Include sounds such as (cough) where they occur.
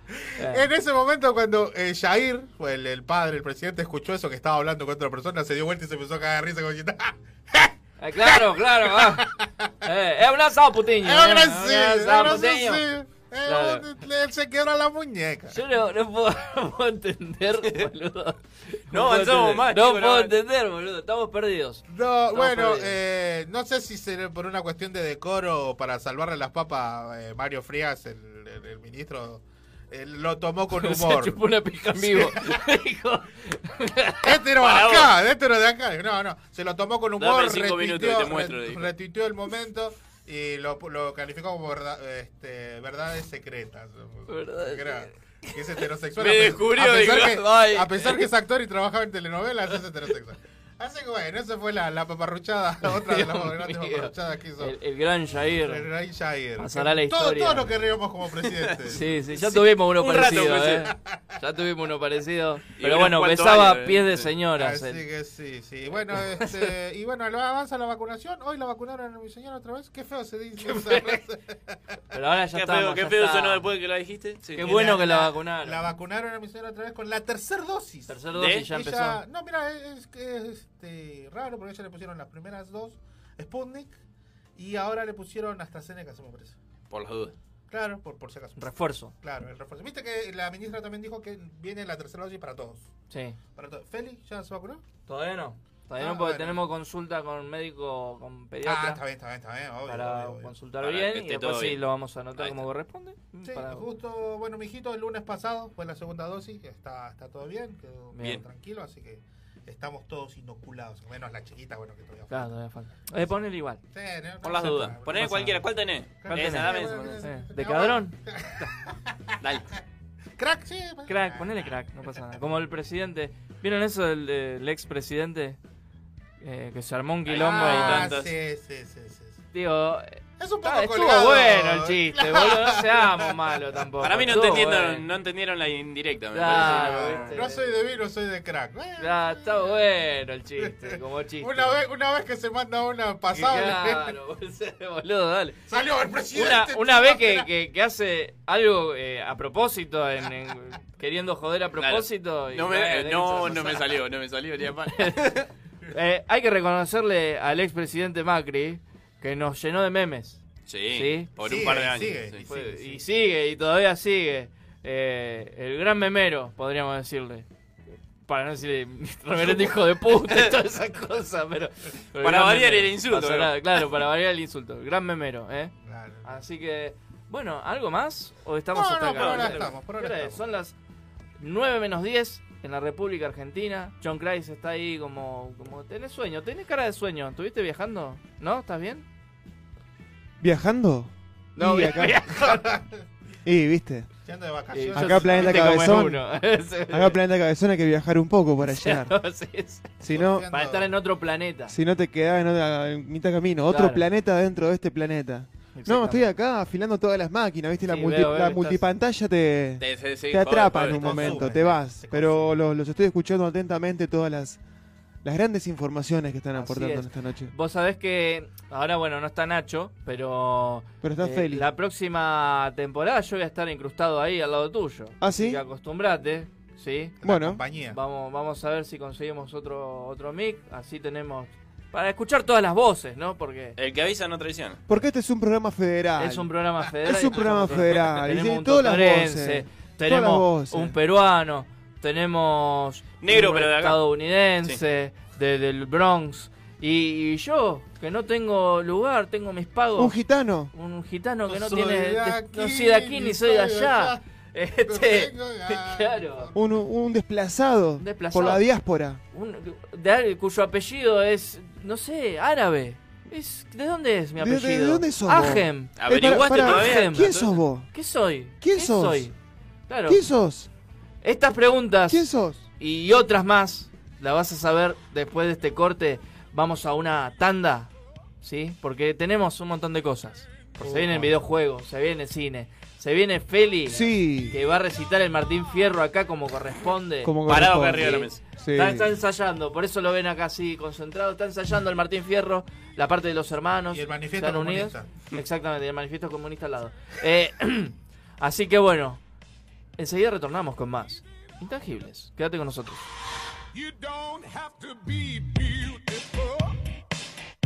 Eh. En ese momento, cuando eh, Jair, o el, el padre, el presidente, escuchó eso que estaba hablando con otra persona, se dio vuelta y se empezó a cagar de risa como diciendo, (laughs) "Ah, Eh, claro, claro. (laughs) ah. Eh, es un asado putiño. ¡Es un eh, así! asado ¡Es un putiño. así! Eh, Claro. un- Él se quiebra la muñeca. Yo no, no puedo, (laughs) no puedo entender, boludo. No puedo avanzamos entender. más, No chico, puedo no- entender, boludo. Estamos perdidos. No, Estamos bueno, perdidos. eh, no sé si será por una cuestión de decoro o para salvarle las papas, eh, Mario Frías, el, el- el ministro, eh, lo tomó con (laughs) Se humor. chupó una pija en vivo. (laughs) Este era Para de acá, este era de acá. No, no, se lo tomó con humor, Dame cinco minutos y te muestro, re- dijo. retuiteó el momento y lo, lo calificó como verdad- este, verdades secretas. Verdades Que era- que es heterosexual. Me a pe- descubrió, a pesar, dijo, que, "Ay". a pesar que es actor y trabajaba en telenovelas, es heterosexual. Así que bueno, esa fue la, la (laughs) paparruchada, la otra de las Dios grandes mío. paparruchadas que hizo. El, el gran Jair. El gran Jair. Pasará la Todo- historia. Todo, lo que reíamos como presidente. (laughs) Sí, sí, ya tuvimos uno Un rato pues, parecido, fue ¿eh? ese. Ya tuvimos uno parecido. Y Pero unos bueno, cuantos besaba años, ¿eh? pies de señoras. Así él. que sí, sí. Bueno, este, y bueno, lo- avanza la vacunación. Hoy la vacunaron a mi señora otra vez. Qué feo se dice. esa frase. Pero ahora ya Qué estamos. feo, qué ya feo está. sonó después que la dijiste. Sí. Qué bueno que la vacunaron. La vacunaron a mi señora otra vez con la tercera dosis. Tercer dosis ¿De? ya Y empezó. ya- no, mira, es, es que es este, raro porque ella le pusieron las primeras dos Sputnik y ahora le pusieron AstraZeneca, se me parece. Por las dudas. Claro, por, por si acaso. Refuerzo. Claro, el refuerzo. Viste que la ministra también dijo que viene la tercera dosis para todos. Sí. Para todos. ¿Feli ya se vacunó? Todavía no. Todavía Ah, no, porque bueno. tenemos consulta con médico, con pediatra. Ah, está bien, está bien, está bien. Obvio, para obvio, obvio. consultar Para bien que y esté después todo sí bien. lo vamos a anotar Ahí como corresponde. Sí, Mm, Para- justo, bueno, mijito, el lunes pasado fue la segunda dosis, que está, está todo bien, quedó Bien. todo tranquilo, así que estamos todos inoculados, menos la chiquita, bueno, que todavía Claro, todavía falta. Eh, ponele igual. Sí, no, no Por las pasa dudas. nada, Poné no pasa cualquiera. nada. ¿Cuál tenés? ¿Cuál Esa, tenés? dame Bueno, esa. Eh, ¿De bueno. (laughs) cadrón? Dale. Crack, sí. pues. Crack, ponele crack, no pasa nada. Como el presidente. ¿Vieron eso del, del expresidente? Eh, que se armó un quilombo Ah, y tantas. sí, sí, sí, sí, sí. Digo, eh, Es un poco está- estuvo colgado. ¿eh? bueno el (laughs) chiste, Claro. boludo. No seamos malos tampoco. Para mí no Estuvo entendieron, bueno. no entendieron la indirecta. Me Claro, parece. viste. No soy de vino, soy de crack. Bueno, Ah, está bueno el chiste, como chiste. Una vez, una vez que se manda una pasable, (laughs) Claro, boludo, dale. salió el presidente. Una, una vez que, que- que hace algo eh, a propósito, en, en- queriendo joder a Claro. propósito. y No, bueno, me, eso no, no sale. me salió, no me salió ni a palo. (laughs) Eh, hay que reconocerle al expresidente Macri que nos llenó de memes. Sí, Sí. por Sigue, un par de años. sigue, sí. sigue, sigue. Y sigue, y todavía sigue. Eh, el gran memero, podríamos decirle. Para no decirle (laughs) reverendo hijo de puta (laughs) y todas esas cosas, (laughs) pero. pero Para gran variar memero. el insulto, Pasó ¿no? nada, claro, (laughs) para variar el insulto. El gran memero, ¿eh? Claro. Así que, bueno, ¿algo más? ¿O estamos No, hasta no, acá? por ahora ¿Qué hora estamos, por ahora es? estamos. Son las 9 menos 10 en la República Argentina. John Christ está ahí como, como. Tenés sueño, tenés cara de sueño. ¿Estuviste viajando? ¿No? ¿Estás bien? ¿Viajando? y (laughs) acá. Y viste. Se anda de vacaciones. Acá Planeta viste cómo es Cabezón. uno. (laughs) acá Planeta Cabezón hay que viajar un poco (laughs) para llegar. Sí, sí. Si no, Para estar en otro planeta. si no te quedás en, otra- en mitad camino, otro Claro. planeta dentro de este planeta. No, Exactamente. estoy acá afilando todas las máquinas, viste, la, Sí, multi- veo, veo, la estás- multipantalla te, Te- se- se te jode, atrapa jode, en un te momento, consume, te vas. Pero los, los estoy escuchando atentamente todas las, las grandes informaciones que están aportando es. en esta noche. Vos sabés que ahora, bueno, no está Nacho, pero. eh, Pero está Feli. La próxima temporada yo voy a estar incrustado ahí al lado tuyo. ¿Ah, sí? Así que acostumbrate, ¿sí? Bueno, compañía. Vamos, vamos a ver si conseguimos otro, otro mic. Así tenemos. Para escuchar todas las voces, ¿no? Porque El que avisa no traiciona. porque este es un programa federal. es un programa federal. Ah, Es un programa federal, y Tenemos tiene un Ah, todas las totorense, voces, Tenemos todas las voces. un peruano. Tenemos. Negro, un pero de acá. Estadounidense, de- del Bronx. Y, y yo, que no tengo lugar, tengo mis pagos. Un gitano. un gitano que no, Soy tiene. de de- aquí, no soy de aquí ni soy de allá. No Este, tengo (laughs) ganas. claro. Un, un desplazado, desplazado. por la diáspora. Un- de alguien cuyo apellido es, no sé, árabe. Es, ¿De dónde es mi ¿De- de- apellido? de dónde sos vos? Ajem. Eh, ¿Averiguaste para- para- todavía? Ajem. ¿Quién sos vos? ¿Qué soy? ¿Quién ¿Qué sos? soy? Claro. ¿Quién sos? Estas preguntas ¿Quién sos? y otras más las vas a saber después de este corte. Vamos a una tanda, ¿sí? Porque tenemos un montón de cosas. Porque se viene el videojuego, se viene cine, se viene Feli, Sí. que va a recitar el Martín Fierro acá como corresponde. Como Parado corresponde. acá arriba de la mesa. Sí. Está, está ensayando, por eso lo ven acá así concentrado. Está ensayando el Martín Fierro, la parte de los hermanos. Y el manifiesto están unidos. comunista. Exactamente, y el manifiesto comunista al lado. Eh, (clears throat) así que bueno, enseguida retornamos con más. Intangibles, quédate con nosotros. You don't have to be beautiful